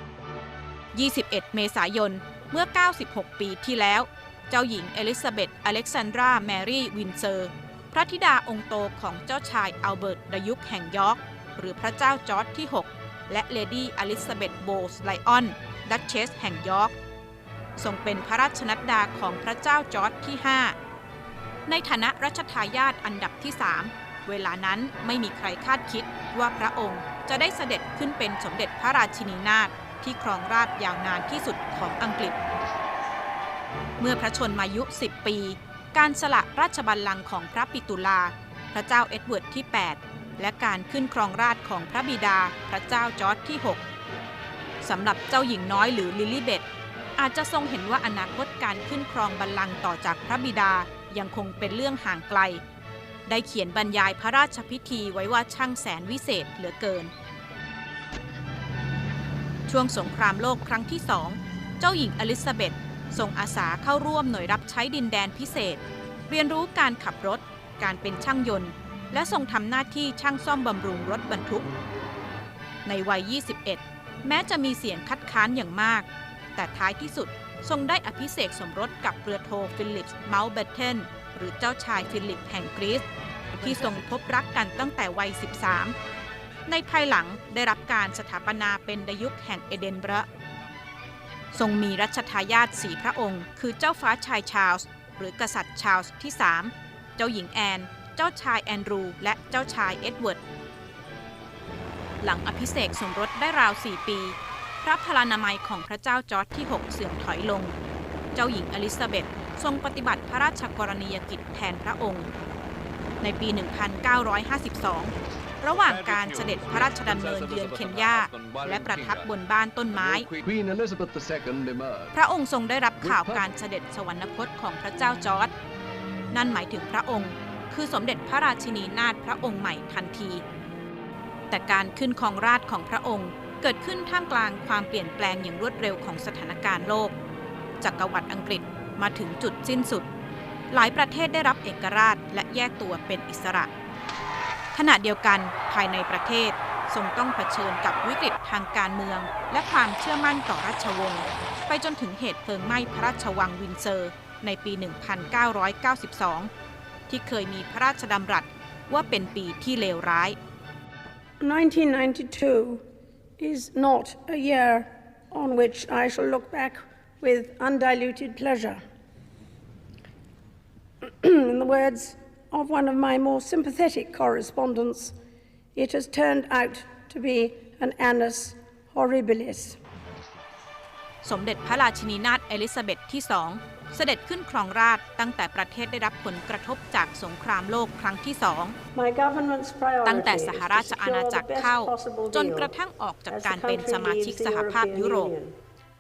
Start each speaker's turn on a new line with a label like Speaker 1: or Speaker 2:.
Speaker 1: 21 เมษายนเมื่อ 96 ปีที่แล้ว เจ้าหญิงเอลิซาเบธอเล็กซานดราแมรี่วินเซอร์ พระธิดาองค์โตของเจ้าชายอัลเบิร์ตดยุคแห่งยอร์กหรือพระเจ้าจอร์จที่ 6 และเลดี้อลิซาเบธโบสไลออนดัชเชสแห่งยอร์กทรงเป็นพระราชนัดดาของพระเจ้าจอร์จที่ 5 ในฐานะรัชทายาทอันดับที่ 3 เวลานั้นไม่มีใครคาดคิดว่าพระองค์จะได้เสด็จขึ้นเป็นสมเด็จพระราชินีนาถที่ครองราชยาวนานที่สุดของอังกฤษ เมื่อพระชนมายุ 10 ปี การสละราชบัลลังก์ของพระปิตุลา พระเจ้าเอ็ดเวิร์ดที่ 8 และการขึ้นครองราชของพระบิดา พระเจ้าจอร์จที่ 6 สำหรับเจ้าหญิงน้อยหรือลิลิเบธอาจจะทรงเห็นว่าอนาคตการขึ้นครองบัลลังก์ต่อจากพระบิดายังคงเป็นเรื่องห่างไกล ได้เขียนบรรยายพระราชพิธีไว้ว่าช่างแสนวิเศษเหลือเกิน ช่วงสงครามโลกครั้งที่สอง เจ้าหญิงอลิซาเบธ ทรงอาสาเข้าร่วมหน่วยรับใช้ดินแดนพิเศษ เรียนรู้การขับรถ การเป็นช่างยนต์ และทรงทำหน้าที่ช่างซ่อมบำรุงรถบรรทุก ในวัย 21 แม้จะมีเสียงคัดค้านอย่างมาก แต่ท้ายที่สุดทรงได้อภิเษกสมรสกับเรือโทฟิลิปส์เมาส์เบเทนหรือเจ้าชายฟิลิปแห่งกรีซที่ทรงพบรักกันตั้งแต่วัย 13 ในภายหลังได้รับการสถาปนาเป็นดยุคแห่งเอเดนบระ ทรงมีรัชทายาทสีพระองค์ คือเจ้าฟ้าชายชาร์ลส์หรือกษัตริย์ชาร์ลส์ที่ 3 เจ้าหญิงแอน เจ้าชายแอนดรู และเจ้าชายเอ็ดเวิร์ด หลังอภิเษกสมรสได้ราว 4 ปี พระพลานามัยของพระเจ้าจอร์จที่ 6 เสื่อมถอยลง เจ้าหญิงอลิซาเบธทรงปฏิบัติพระราชกรณียกิจแทนพระองค์ ในปี 1952 ระหว่างการเสด็จพระราชดำเนินเยือนเคนยา และประทับบนบ้านต้นไม้
Speaker 2: Queen Elizabeth II emerged.
Speaker 1: พระองค์ทรงได้รับข่าวการเสด็จสวรรคตของพระเจ้าจอร์จนั่นหมายถึงพระองค์ คือสมเด็จพระราชินีนาถพระองค์ใหม่ทันที แต่การขึ้นครองราชย์ของพระองค์เกิดขึ้นท่ามกลางความเปลี่ยนแปลงอย่างรวดเร็วของสถานการณ์โลก จักรวรรดิอังกฤษมาถึงจุดสิ้นสุด หลายประเทศได้รับเอกราชและแยกตัวเป็นอิสระ ขณะเดียวกันภายในประเทศทรงต้องเผชิญกับวิกฤตทางการเมือง และความเชื่อมั่นต่อราชวงศ์ไปจนถึงเหตุเพลิงไหม้พระราชวังวินเซอร์ ในปี 1992 ที่เคยมีพระราชดำรัสว่าเป็นปีที่เลวร้าย
Speaker 3: 1992 is not a year on which I shall look back with undiluted pleasure. In the words of one of my more sympathetic correspondents, it has turned out to be an annus horribilis.
Speaker 1: สมเด็จพระราชินีนาถเอลิซาเบธที่สองเสด็จขึ้นครองราชย์ตั้งแต่ประเทศได้รับผลกระทบจากสงครามโลกครั้งที่สอง
Speaker 3: My government's
Speaker 1: ตั้ง
Speaker 3: priority
Speaker 1: แต่
Speaker 3: is
Speaker 1: สห
Speaker 3: to
Speaker 1: ราชอาณา
Speaker 3: secure
Speaker 1: จัก
Speaker 3: the
Speaker 1: ร
Speaker 3: best
Speaker 1: เข้า
Speaker 3: possible
Speaker 1: จน
Speaker 3: deal
Speaker 1: กระทั่งออกจาก
Speaker 3: as
Speaker 1: การ
Speaker 3: the
Speaker 1: เป็น
Speaker 3: country
Speaker 1: สมาชิก
Speaker 3: leaves
Speaker 1: ส
Speaker 3: the
Speaker 1: หภาพ
Speaker 3: European
Speaker 1: ยุโรป
Speaker 3: Union.